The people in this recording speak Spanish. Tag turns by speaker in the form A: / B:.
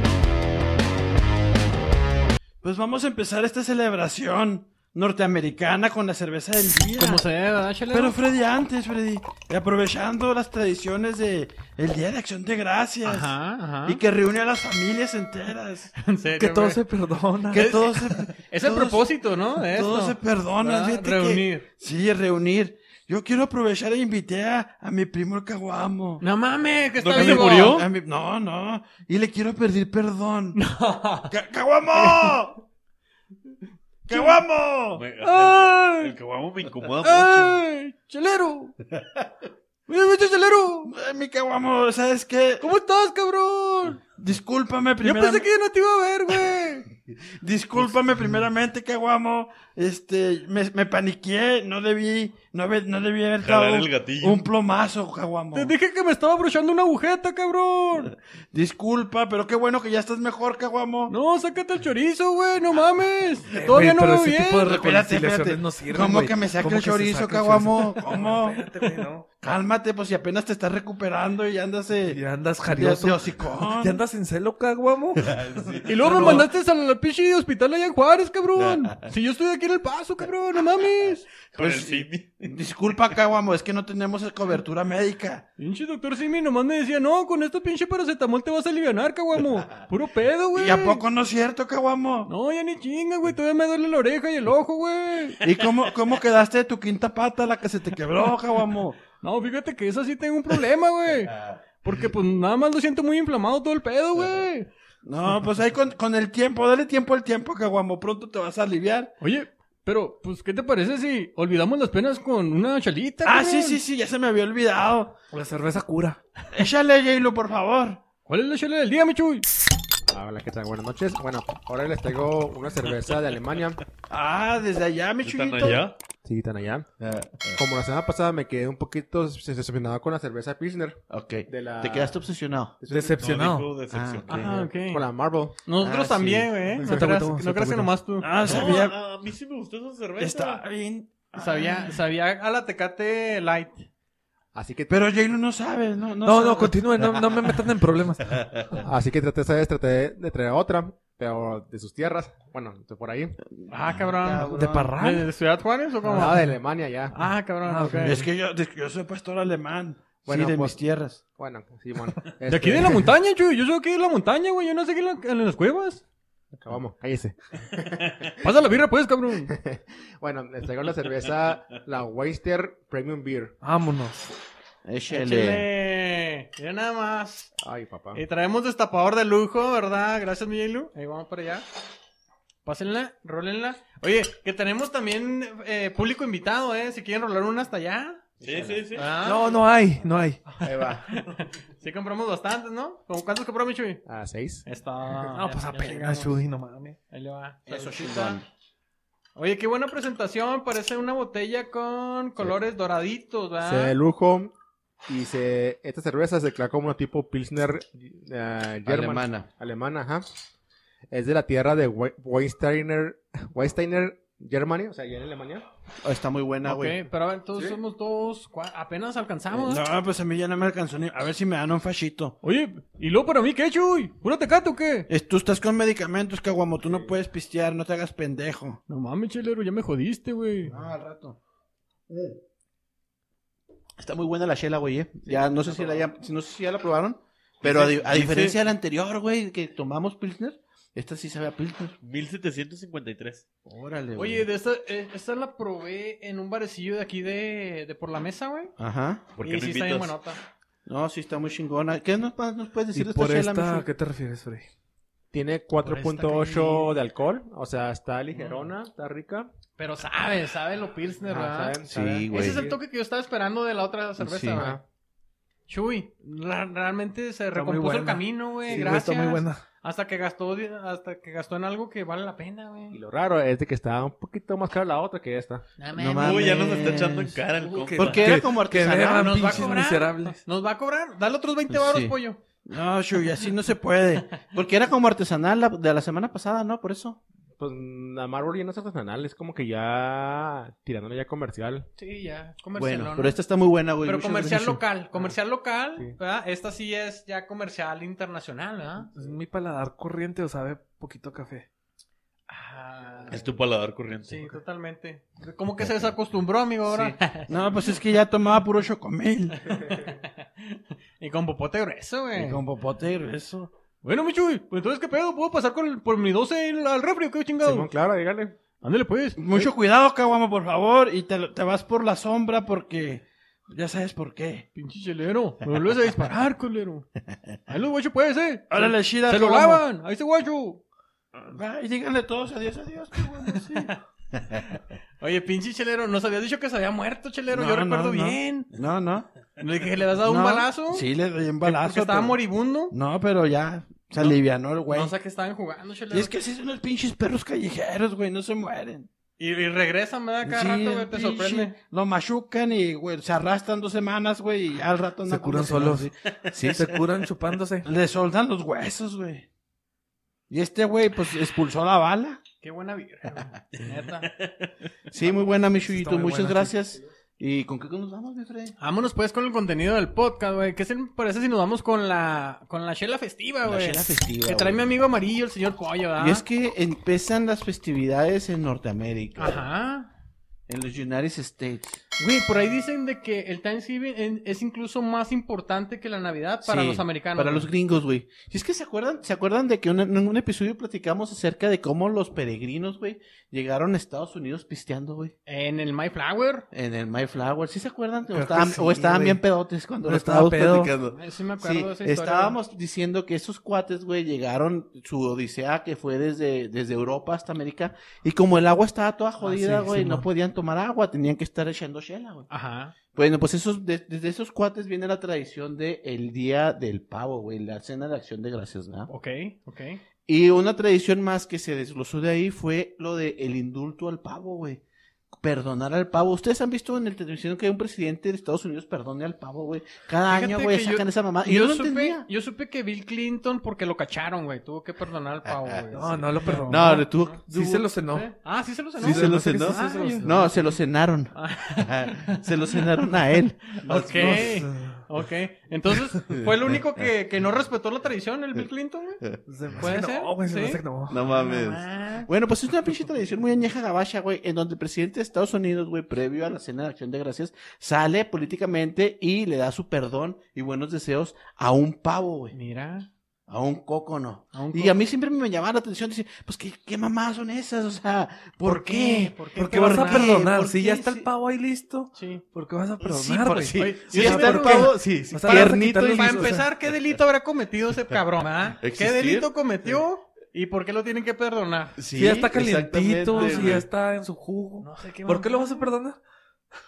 A: Pues vamos a empezar esta celebración norteamericana con la cerveza del día.
B: Como se ve, ¿verdad, chelero?
A: Pero Freddy, antes, Freddy, aprovechando las tradiciones de el Día de Acción de Gracias.
B: Ajá, ajá.
A: Y que reúne a las familias enteras.
B: En serio,
A: Que
B: güey.
A: todos se perdonan. Que todos se...
B: Es el
A: todos-
B: propóito, ¿no? De
A: Todos
B: esto.
A: se perdonan,
B: ¿Verdad?
A: fíjate que-
B: Reunir.
A: Sí, reunir. Yo quiero aprovechar e invité a, a mi primo el caguamo.
B: No mames, que
C: ¿No
B: está
C: que se
B: vivo.
C: murió?
A: A mi- no, no. Y le quiero pedir perdón. ¡Ca- ¡Caguamo! ¡Caguamo!
C: Me-
B: Ay.
C: El caguamo me incomoda mucho.
B: ¡Ey! ¡Chelero! ¡Mira, vete, chelero!
A: Ay, Mi caguamo, ¿sabes qué?
B: ¿Cómo estás, cabrón?
A: Discúlpame
B: Yo
A: primeramente.
B: pensé que ya no te iba a ver, güey.
A: Discúlpame primeramente, caguamo. Este, me, me paniqué, no debí, no, debí- no debí haber
C: Jalar
A: dado
C: el gatillo.
A: un plomazo, caguamo.
B: Te dije que me estaba brochando una agujeta, cabrón.
A: Disculpa, pero qué bueno que ya estás mejor, caguamo.
B: No, sácate el chorizo, güey, no mames.
A: Eh,
B: Todavía no veo bien.
A: Espérate, espérate. ¿Cómo que me saca el chorizo, caguamo? ¿Cómo? Cálmate, pues si apenas te estás recuperando y andas eh,
D: Ya andas
A: de, de
D: jarioso.
A: hocicón.
D: Ya andas en celo, caguamo.
B: Y luego me mandaste al pinche hospital allá en Juárez, cabrón. Si yo estoy aquí en El Paso, cabrón, no mames.
C: Con el
A: Pues-
C: Simi.
A: Disculpa, caguamo, es que no tenemos cobertura médica.
B: Pinche doctor Simi nomás me decía, no, con esta pinche paracetamol te vas a aliviar, caguamo. Puro pedo, güey.
A: ¿Y a poco no es cierto, caguamo?
B: No, ya ni chinga, güey. Todavía me duele la oreja y el ojo, güey.
A: ¿Y cómo, cómo quedaste de tu quinta pata, la que se te quebró, caguamo?
B: No, fíjate que esa sí tengo un problema, güey. Porque pues nada más lo siento muy inflamado todo el pedo, güey.
A: No, pues ahí con, con el tiempo, dale tiempo al tiempo, caguamo, pronto te vas a aliviar.
B: Oye, pero pues, ¿qué te parece si olvidamos las penas con una chalita?
A: Ah,
B: cabrón?
A: sí, sí, sí, ya se me había olvidado.
D: La cerveza cura.
A: Échale, Jaylo, por favor.
B: ¿Cuál es la chela del día, mi chuy?
E: Ah, hola, ¿qué tal? Buenas noches. Bueno, ahora les traigo una cerveza de Alemania.
A: Ah, desde allá, mi
C: ¿Están
A: chuyito.
C: allá?
E: Sí, tan allá.
F: Ah,
E: Como la semana pasada me quedé un poquito decepcionado con la cerveza Pilsner.
F: ok.
E: De la...
F: Te quedaste obsesionado.
C: No,
D: Decepcionado.
C: dijo decepción.
F: Ah,
B: Ah, ok.
E: Con la Marvel.
B: Nosotros
F: Ah, sí.
B: también, güey. No,
E: Exacto,
B: creas,
E: güey,
B: no creas que
E: exacto,
B: nomás tú.
D: Ah,
C: No,
D: sabía.
C: a, a mí sí me gustó esa cerveza.
D: Está bien.
B: Sabía, sabía a la Tecate Light.
E: Así que,
A: Pero Jane no sabe, no, no.
D: No,
A: sabe.
D: no, continúe, no, no me metan en problemas.
E: así que traté esa vez, traté de traer otra, pero de sus tierras. Bueno, de por ahí.
B: Ah, cabrón.
D: ¿De parral?
B: ¿De, de Ciudad Juárez o cómo?
E: Ah, de Alemania ya.
B: Ah, cabrón,
D: Ah,
B: ok.
A: Es que yo, es que yo soy pastor alemán.
E: Bueno,
A: sí, de
E: pues-
A: mis tierras.
E: Bueno, sí, bueno. Este,
B: De aquí de la montaña, chuy. Yo soy aquí de la montaña, güey. Yo no sé qué en, la- en las cuevas.
E: Acabamos, cállese.
B: Pasa la birra, pues, cabrón.
E: Bueno, les traigo la cerveza, la Weister Premium Beer.
D: Vámonos.
F: Échale.
B: Chile. Mira nada más.
E: Ay, papá.
B: Y Eh, traemos destapador de lujo, ¿verdad? Gracias, Miguelu. Ahí vamos para allá. Pásenla, rólenla. Oye, que tenemos también eh, público invitado, ¿eh? Si quieren rolar una hasta allá.
C: Sí, sí, sí.
B: Ah,
D: No, no hay, no hay.
E: Ahí va.
B: Sí compramos bastantes, ¿no? ¿Con cuántos compramos, Chuy?
E: A seis.
B: Está.
D: No, pues apenas, Chuy, no mames.
B: Ahí le va.
F: Eso,
B: Saludcita.
F: chingón.
B: Oye, qué buena presentación. Parece una botella con colores doraditos, ¿verdad?
E: Se de lujo. Y se, esta cerveza se declara como una tipo Pilsner eh, German.
F: Alemana.
E: Alemana, ajá. Es de la tierra de We- Weissteiner, Weissteiner, Germany, o sea, ya en Alemania.
F: Oh, está muy buena,
B: Ok,
F: güey.
B: pero a ver, todos
E: ¿Sí?
B: somos dos. cua- Apenas alcanzamos.
A: No, pues a mí ya no me alcanzó ni. A ver si me dan un fachito.
B: Oye, ¿y luego para mí qué, Chuy? ¿Puro tecate o qué?
A: Es- Tú estás con medicamentos, Caguamo. Tú no puedes pistear, no te hagas pendejo.
B: No mames, chelero, ya me jodiste, güey.
F: Ah,
A: No, al rato.
B: Eh.
F: Está muy buena la chela, güey. eh. Ya no sé si la hayan- si no sé si ya la probaron, pero a, di- a
C: dice-
F: diferencia de la anterior, güey, que tomamos Pilsner, esta sí sabe a Pilsner.
C: 1753.
F: Órale, güey.
B: Oye, de esta, eh, esta la probé en un barecillo de aquí de, de por la mesa, güey.
F: Ajá.
C: ¿Por
B: y
C: qué me
B: sí está bien
C: invitas?
B: buenota.
F: No, sí está muy chingona. ¿Qué nos, pa- nos puedes decir
D: ¿Y
F: de esta
D: por
F: chela,
D: esta a
F: Michu?
D: qué te refieres, Freddy?
E: Tiene 4.8 de alcohol, o sea, está ligerona, está rica.
B: Pero sabe, sabe lo Pilsner,
E: Mm. Ajá,
B: ¿verdad?
E: saben,
F: Sí,
E: saben.
F: güey.
B: Ese es el toque que yo estaba esperando de la otra cerveza,
F: Sí.
B: güey.
E: Ajá.
B: Chuy, la- realmente se
D: muy
B: recompuso el
D: buena.
B: camino, güey.
D: Sí, güey,
B: gracias.
D: está muy buena.
B: Hasta que gastó, hasta que gastó en algo que vale la pena,
E: Y
B: güey.
E: lo raro es de que está un poquito más cara la otra que esta.
F: No
B: Ah,
C: Uy, ya nos
F: mames.
C: está echando en cara el compa.
F: Porque
D: Que-
F: era como
D: Que
F: artesanal.
D: vean
B: nos va a
D: pinches
B: cobrar.
D: miserables.
B: Nos va a cobrar. Dale otros 20 baros,
F: Sí.
B: pollo.
A: No, Shuy, así no se puede.
F: Porque era como artesanal la- de la semana pasada, ¿no? Por eso.
E: Pues la Marvel ya no es artesanal, es como que ya tirándole ya comercial.
B: Sí, ya. Comercial.
F: Bueno, pero esta está muy buena,
A: Pues
F: güey.
B: Pero
F: Muchas
B: comercial
F: gracias.
A: Ah,
B: local. Comercial local,
E: Sí.
B: ¿verdad? Esta sí es ya comercial internacional, ¿verdad?
D: Es mi paladar corriente o sabe poquito a café.
B: Ah,
C: Es tu paladar corriente.
B: sí, totalmente. Como que se desacostumbró, amigo, ahora.
A: No, pues es que ya tomaba puro chocomil.
B: y con popote grueso, güey.
A: Y con popote y grueso.
B: Bueno, Michuy, pues entonces, ¿qué pedo? ¿Puedo pasar con el- por mi 12 al- al refri o qué chingado?
E: Simón, claro, dígale.
B: Ándale, pues.
A: Mucho
F: Eh.
A: cuidado, Caguamo, por favor. Y te, te vas por la sombra porque ya sabes por qué.
B: Pinche chelero, me vuelves a disparar, colero. Ahí los guachos puedes, eh.
A: Órale, chida,
B: se lo
A: Caguamo.
B: lavan, ahí se guacho.
A: Ay, díganle todos adiós, adiós, Caguamo, sí.
B: Oye, pinche chelero, nos habías dicho que se había muerto, chelero.
A: No,
B: Yo
A: no,
B: recuerdo
A: no.
B: bien.
A: No, no.
B: Le dije, ¿le has dado un
A: No,
B: balazo?
A: Sí, le doy un
B: Porque
A: balazo.
B: estaba
A: pero-
B: moribundo.
A: No, pero ya se alivianó el güey.
B: No sé qué estaban jugando, chelero.
A: y es que así son los pinches perros callejeros, güey, no se mueren.
B: Y, y regresan, ¿verdad? Cada
A: Sí,
B: rato,
A: el
B: güey, te
A: pinche-
B: sorprende.
A: Lo machucan y, güey, se arrastran dos semanas, güey, y al rato
D: Se
A: andan
D: curan
A: como si
D: solos.
A: nada,
D: Sí, se curan chupándose.
A: así. Le soldan los huesos, güey. Y este güey, pues, expulsó la bala.
B: Qué buena vibra, güey. Neta.
F: Sí, muy buena,
D: Está
F: Michuyito.
D: muy
F: Muchas
D: buena,
F: gracias. ¿Y con qué nos vamos, mi Fred?
B: Vámonos pues con el contenido del podcast, güey. ¿Qué se les parece si nos vamos con la con la chela festiva, güey?
F: chela festiva,
B: Que trae
F: güey.
B: mi amigo amarillo, el señor Pollo, ¿verdad?
F: Y es que empiezan las festividades en Norteamérica.
B: Ajá.
F: En los United States.
B: Güey, por ahí dicen de que el Thanksgiving en- es incluso más importante que la Navidad para
F: Sí,
B: los americanos.
F: Para
B: güey.
F: los gringos, güey. Si es que se acuerdan, ¿se acuerdan de que una- en un episodio platicamos acerca de cómo los peregrinos, güey, llegaron a Estados Unidos pisteando, güey?
B: En el My Flower.
F: En el My Flower. ¿Sí se acuerdan? O
D: Creo que
F: estaban,
D: sí,
F: o estaban
D: güey.
F: bien pedotes cuando
D: Yo
F: lo
D: estaba
F: estábamos
D: pedo.
F: platicando.
B: Sí, me acuerdo
F: Sí,
B: de esa historia.
F: estábamos diciendo que esos cuates, güey, llegaron su odisea que fue desde, desde Europa hasta América y como el agua estaba toda jodida,
D: Ah, sí,
F: güey, no
D: Simón.
F: podían tomar agua, tenían que estar echando chela, güey.
B: Ajá.
F: Bueno, pues esos, de- desde esos cuates viene la tradición de el día del pavo, güey, la cena de acción de gracias, ¿verdad?
B: Ok, ok.
F: Y una tradición más que se desglosó de ahí fue lo de el indulto al pavo, güey. perdonar al pavo. Ustedes han visto en el televisión que un presidente de Estados Unidos perdone al pavo, güey. Cada
B: Fíjate
F: año, güey,
B: que
F: sacan
B: yo-
F: esa
D: Ah,
F: mamada. Y yo,
B: yo,
F: no
B: supe,
F: entendía.
B: yo supe que Bill Clinton, porque lo cacharon, güey, tuvo que perdonar al pavo, güey.
D: No, no lo perdonó.
F: No, le tuvo-
D: Sí se lo cenó.
B: ¿Eh? Ah, sí se lo cenó. Ah,
F: Sí se lo
D: Sí, sí,
F: cenó.
D: sí, se lo cenó.
F: No, se lo cenaron. se lo cenaron a él.
B: Ok, ok. Entonces, fue el único que, que no respetó la tradición, el Bill Clinton, güey.
D: Se me
B: ¿Puede
D: hace que
B: ser?
D: No, güey, se me
B: ¿Sí?
D: hace que no.
F: No mames. Bueno, pues es una pinche tradición muy añeja gabacha, güey, en donde el presidente de Estados Unidos, güey, previo a la cena de acción de gracias, sale políticamente y le da su perdón y buenos deseos a un pavo, güey,
B: Mira.
F: a un cócono.
B: a un
F: Y a mí siempre me llamaba la atención, dice, pues qué, qué mamadas son esas, o sea, ¿por,
B: ¿Por
F: qué?
B: qué? ¿Por qué
D: ¿Por qué vas a
F: qué?
D: perdonar?
F: ¿Por
D: Si
F: qué?
D: ya está el
F: Sí.
D: pavo ahí listo,
B: Sí.
D: ¿por qué vas a
F: Sí, por-
D: perdonar, güey?
F: sí.
B: Oye,
F: Sí,
B: yo
F: está el
B: siempre-
F: pavo, sí, sí,
D: O sea,
F: tiernito
D: vas a
F: y
D: quitarle
B: Para
D: Sí, o sea-
B: empezar, ¿qué delito habrá cometido ese cabrón? ah? ¿Qué
F: ¿Existir?
B: delito cometió y por qué lo tienen que perdonar?
F: Sí,
D: Si ya está calientito,
F: exactamente,
D: si
F: güey.
D: ya está en su jugo.
B: No sé qué.
D: ¿Por qué lo vas a perdonar?